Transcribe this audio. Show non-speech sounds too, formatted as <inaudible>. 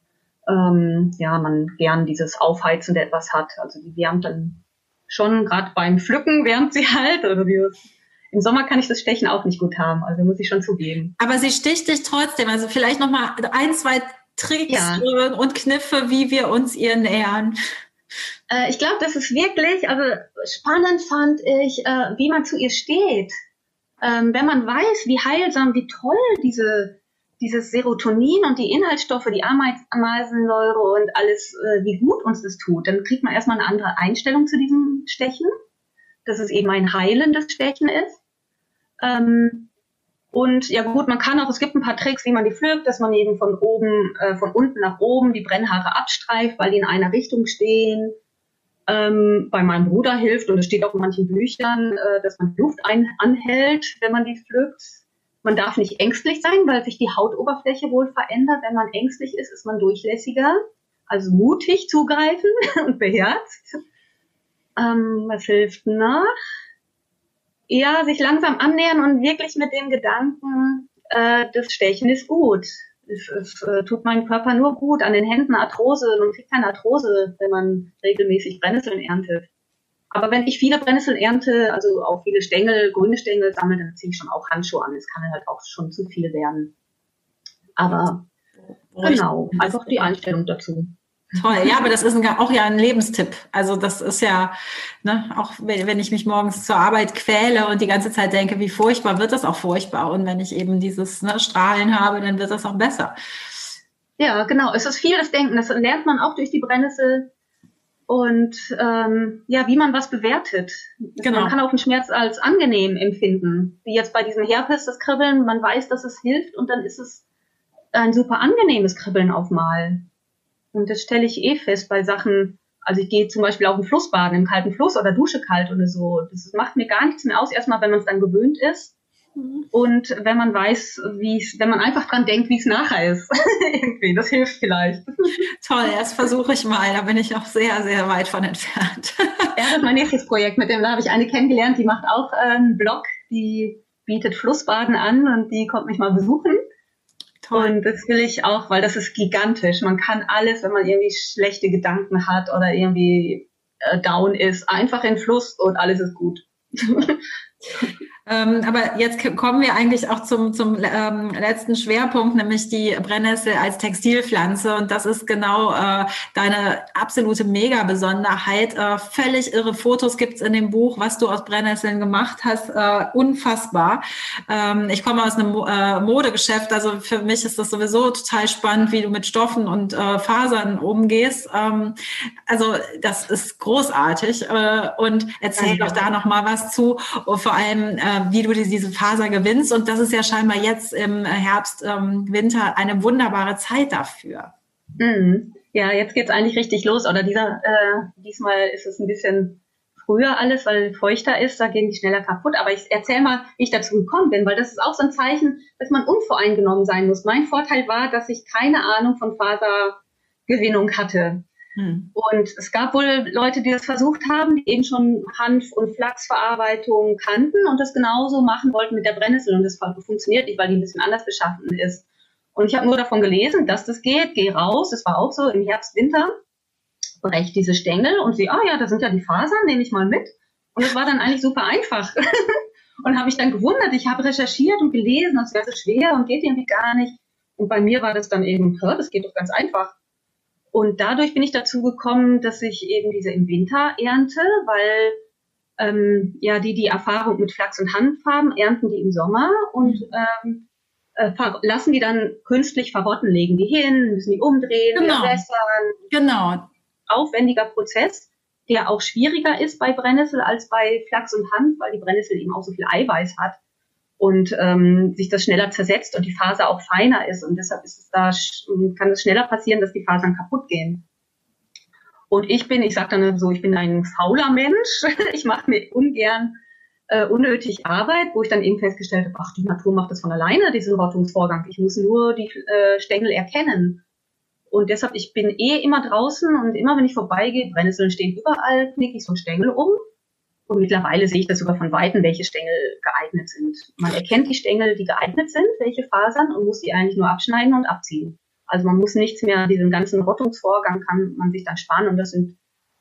ähm, ja, man gern dieses Aufheizende etwas hat. Also die wärmt dann schon, gerade beim Pflücken wärmt sie halt. Oder dieses, Im Sommer kann ich das Stechen auch nicht gut haben, also muss ich schon zugeben. Aber sie sticht dich trotzdem. Also vielleicht nochmal ein, zwei Tricks ja. und Kniffe, wie wir uns ihr nähern? Äh, ich glaube, das ist wirklich, also spannend fand ich, äh, wie man zu ihr steht. Ähm, wenn man weiß, wie heilsam, wie toll diese, dieses Serotonin und die Inhaltsstoffe, die Ameisensäure und alles, äh, wie gut uns das tut, dann kriegt man erstmal eine andere Einstellung zu diesem Stechen, dass es eben ein heilendes Stechen ist. Ähm, und ja gut, man kann auch, es gibt ein paar Tricks, wie man die pflückt, dass man eben von oben, äh, von unten nach oben die Brennhaare abstreift, weil die in einer Richtung stehen. Ähm, bei meinem Bruder hilft, und es steht auch in manchen Büchern, äh, dass man Luft ein anhält, wenn man die pflückt. Man darf nicht ängstlich sein, weil sich die Hautoberfläche wohl verändert. Wenn man ängstlich ist, ist man durchlässiger. Also mutig zugreifen <laughs> und beherzt. Ähm, was hilft noch? ja, sich langsam annähern und wirklich mit dem Gedanken, äh, das Stechen ist gut. Es, es äh, tut meinem Körper nur gut. An den Händen Arthrose. Man kriegt keine Arthrose, wenn man regelmäßig Brennnesseln erntet. Aber wenn ich viele Brennnesseln ernte, also auch viele Stängel, grüne Stängel sammle, dann ziehe ich schon auch Handschuhe an. Es kann halt auch schon zu viel werden. Aber genau, einfach die Einstellung dazu. Toll, ja, aber das ist ein, auch ja ein Lebenstipp. Also das ist ja, ne, auch wenn ich mich morgens zur Arbeit quäle und die ganze Zeit denke, wie furchtbar, wird das auch furchtbar. Und wenn ich eben dieses ne, Strahlen habe, dann wird das auch besser. Ja, genau. Es ist viel das Denken. Das lernt man auch durch die Brennnessel. Und ähm, ja, wie man was bewertet. Genau. Man kann auch einen Schmerz als angenehm empfinden. Wie jetzt bei diesem Herpes, das Kribbeln, man weiß, dass es hilft und dann ist es ein super angenehmes Kribbeln auf mal. Und das stelle ich eh fest bei Sachen, also ich gehe zum Beispiel auf den Fluss baden, im kalten Fluss oder dusche kalt oder so. Das macht mir gar nichts mehr aus, erstmal, wenn man es dann gewöhnt ist. Mhm. Und wenn man weiß, wie es, wenn man einfach dran denkt, wie es nachher ist. <laughs> Irgendwie, das hilft vielleicht. Toll, das versuche ich mal. Da bin ich auch sehr, sehr weit von entfernt. <laughs> ja, das ist mein nächstes Projekt. Mit dem da habe ich eine kennengelernt, die macht auch äh, einen Blog, die bietet Flussbaden an und die kommt mich mal besuchen. Toll. Und das will ich auch, weil das ist gigantisch. Man kann alles, wenn man irgendwie schlechte Gedanken hat oder irgendwie äh, down ist, einfach in Fluss und alles ist gut. <laughs> Ähm, aber jetzt kommen wir eigentlich auch zum, zum ähm, letzten Schwerpunkt, nämlich die Brennnessel als Textilpflanze. Und das ist genau äh, deine absolute Mega-Besonderheit. Äh, völlig irre Fotos gibt's in dem Buch, was du aus Brennnesseln gemacht hast. Äh, unfassbar. Ähm, ich komme aus einem äh, Modegeschäft, also für mich ist das sowieso total spannend, wie du mit Stoffen und äh, Fasern umgehst. Ähm, also das ist großartig. Äh, und erzähl doch da noch mal was zu. vor allem wie du diese Faser gewinnst. Und das ist ja scheinbar jetzt im Herbst, ähm, Winter eine wunderbare Zeit dafür. Mhm. Ja, jetzt geht's eigentlich richtig los. Oder dieser, äh, diesmal ist es ein bisschen früher alles, weil feuchter ist, da gehen die schneller kaputt. Aber ich erzähle mal, wie ich dazu gekommen bin, weil das ist auch so ein Zeichen, dass man unvoreingenommen sein muss. Mein Vorteil war, dass ich keine Ahnung von Fasergewinnung hatte. Hm. Und es gab wohl Leute, die das versucht haben, die eben schon Hanf- und Flachsverarbeitung kannten und das genauso machen wollten mit der Brennnessel. Und das funktioniert nicht, weil die ein bisschen anders beschaffen ist. Und ich habe nur davon gelesen, dass das geht. Geh raus. Das war auch so im Herbst, Winter. Brech diese Stängel und sehe, ah ja, da sind ja die Fasern, nehme ich mal mit. Und es war dann eigentlich super einfach. <laughs> und habe ich dann gewundert. Ich habe recherchiert und gelesen, das wäre so schwer und geht irgendwie gar nicht. Und bei mir war das dann eben, das geht doch ganz einfach. Und dadurch bin ich dazu gekommen, dass ich eben diese im Winter ernte, weil ähm, ja die die Erfahrung mit Flachs und Hanf haben, ernten die im Sommer und ähm, äh, lassen die dann künstlich verrotten, legen die hin, müssen die umdrehen, genau. wässern. Genau. Aufwendiger Prozess, der auch schwieriger ist bei Brennnessel als bei Flachs und Hanf, weil die Brennnessel eben auch so viel Eiweiß hat und ähm, sich das schneller zersetzt und die Faser auch feiner ist. Und deshalb ist es da, kann es schneller passieren, dass die Fasern kaputt gehen. Und ich bin, ich sage dann so, ich bin ein fauler Mensch. <laughs> ich mache mir ungern äh, unnötig Arbeit, wo ich dann eben festgestellt habe, ach, die Natur macht das von alleine, diesen Rottungsvorgang. Ich muss nur die äh, Stängel erkennen. Und deshalb, ich bin eh immer draußen und immer, wenn ich vorbeigehe, Brennnesseln stehen überall, knicke ich so einen Stängel um und mittlerweile sehe ich das sogar von Weitem, welche Stängel geeignet sind. Man erkennt die Stängel, die geeignet sind, welche Fasern, und muss die eigentlich nur abschneiden und abziehen. Also man muss nichts mehr, diesen ganzen Rottungsvorgang kann man sich dann sparen und das sind